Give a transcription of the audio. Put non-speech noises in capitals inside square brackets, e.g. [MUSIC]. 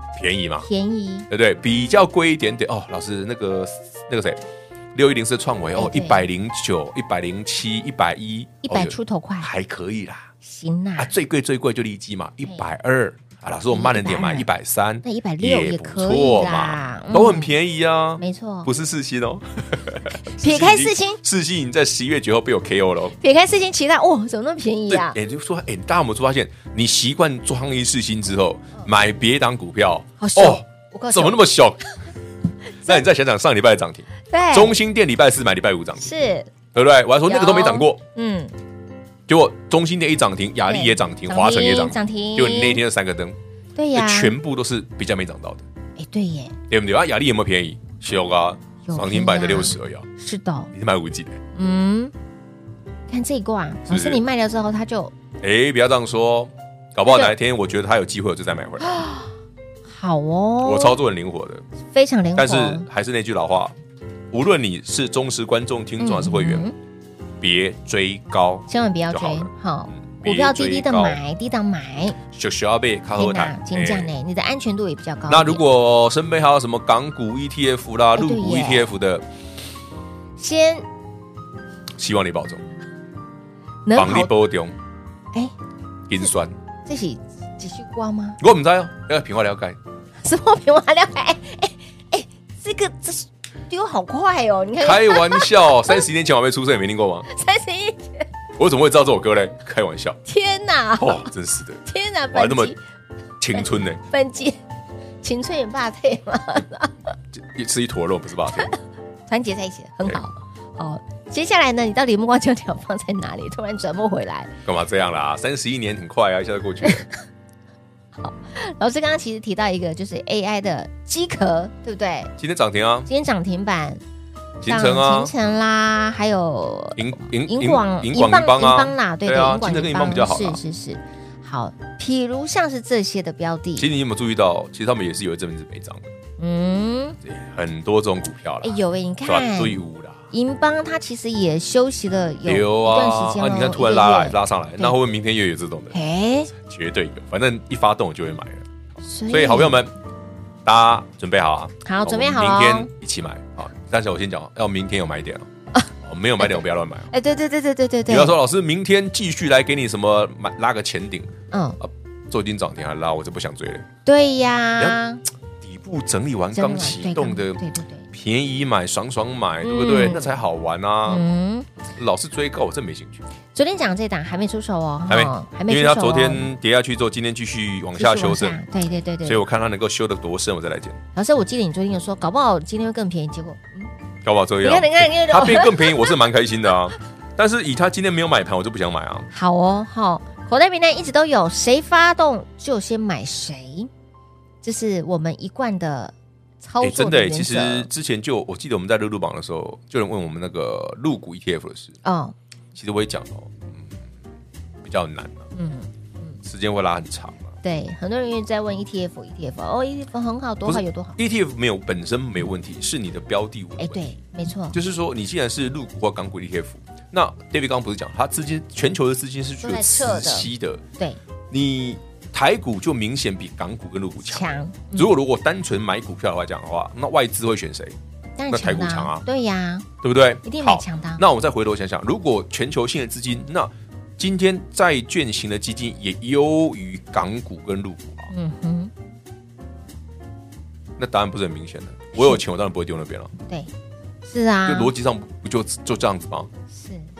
便宜嘛，便宜，对不对？比较贵一点点哦。老师，那个那个谁，六一零四创维哦，哎一对百零九、一百零七、一百一、一百哦出嗯头块，还可以啦。行啊，啦，最贵最贵就利基嘛，一百二啊。老师，我慢了点嘛，一百三，那160也不可以错啦嘛，嗯都很便宜啊。没错不。是四星哦，撇开四星，四星已经在十一月九号被我 KO 了哦。撇开四星，其他哦，怎么那么便宜对，啊哎、？就说，哎、大家有没有发现，你习惯装一四星之后，买别档股票，嗯好哦凶我告诉你怎么那 [LAUGHS] 么凶？那你再想想上礼拜的涨停，对，中心店礼拜四买，礼拜五涨停，是对不对？我还说那个都没涨过，，有嗯，结果中心店一涨停，雅丽也涨停，对华晨也涨涨停停，就那天的三个灯，对啊这呀，全部都是比较没涨到的，哎，对耶，对不对？啊，雅丽有没有便宜？有啊，有涨停板的便宜啊六十而已啊，是的，哦你是买五 G 的。嗯，看这一卦，是老不师是你卖掉之后，它就哎，不要这样说，搞不好那就哪一天我觉得它有机会，我就再买回来。 [GASPS] 好哦，我操作很灵活的，非常灵活，但是还是那句老话，无论你是忠实观众、听众还是会员嗯，别追高，千万不要就好追了，好嗯，股别票低低的追高买，低档买，小小贝卡后台金价哎呢，你的安全度也比较高一点。那如果身边还有什么港股 ETF 啦、哎对陆股耶 ETF 的，先希望你保重，能防好力，波动、哎，银酸。这是继续刮吗？ [LAUGHS] 我唔知哦，要平话了解。什么平滑量？ [LAUGHS] 哎哎哎，这个这是丢好快哦，你看开玩笑，三十年前我还没出生，也没听过吗？三十一，我怎么会知道这首歌嘞？开玩 [LAUGHS] 笑，天哪，哦，真是的，天哪，我还本那么集青春呢，本集 [LAUGHS] 青春也罢退嘛。一吃一坨肉不是吧？团结在一起，很好。哦，接下来呢，你到底目光焦点要放在哪里？突然转不回来。干嘛这样啦？三十一年很快啊，一下就过去了。老师刚刚其实提到一个，就是 AI 的机壳，对不对？今天涨停啊，今天涨停板，行程涨啊停，城啦，还有银银银广、银广银邦啦，啊，对对啊银，今广天跟银邦比较好啦。是是是，好。譬如像是这些的标其实的，你有没有注意到，其实他们也是有一阵子没涨的，嗯，对很多这种股票哎啦，有哎，你转看队伍啦，银邦它其实也休息了有有一段啊时间啊，了，你看突然拉来一个月拉上来，那会不会明天又有这种的？哎，绝对有，反正一发动我就会买了。所所以，好朋友，们，大家准备好啊！好我们准备好咯明天一起买好，但是我先讲，要明天有买点哦，哦没有买点我不要乱买哦。哎，对对对对对对不对，要说老师明天继续来给你什么买拉个前顶嗯，啊，做金涨停还拉，我就不想追了。对你呀，底部整理完真刚启动的对对对，便宜买，爽爽买，对不对嗯？那才好玩啊！嗯，老是追高，我真没兴趣。昨天讲这档还没出手哦，还没哈，还没因出为手哦，它昨天跌下去之后，今天继续往继续下修往正，对对对对，所以我看它能够修得多深，我再来讲。老师，我记得你昨天有说，搞不好今天会更便宜，结果搞不好这样。你看你看你看它变更便宜，我是蛮开心的啊。 [LAUGHS] 但是以它今天没有买盘，我就不想买啊。好哦，好，口袋名单一直都有，谁发动就先买谁，这是我们一贯的操诶作哎真的的、诶原则。其实之前就我记得我们在热度榜的时候，就有人问我们那个入股 ETF 的事，哦，其实我也讲了哦，嗯，比较难、啊，嗯，时间会拉很长啊。对，很多人一直在问 E ETF ETF，哦，ETF 很好，多不好是有多好， ETF E 没有本身没有问题，是你的标的物。哎，，对，没错，就是说你既然是入股或港股 ETF，那 David 刚刚不是讲他资金全球的资金是具都在有撤的磁吸的，对，你台股就明显比港股跟入股强。强，嗯如果如果单纯买股票的话讲的话，那外资会选谁？当然那台强股的强啊对呀、对不对？一定好蛮强的啊那我们再回头想想，如果全球性的资金，那今天债券型的基金也优于港股跟陆股啊，嗯哼，那答案不是很明显的。我有钱，我当然不会丢那边了，对，是啊就，逻辑上不就就这样子吗？是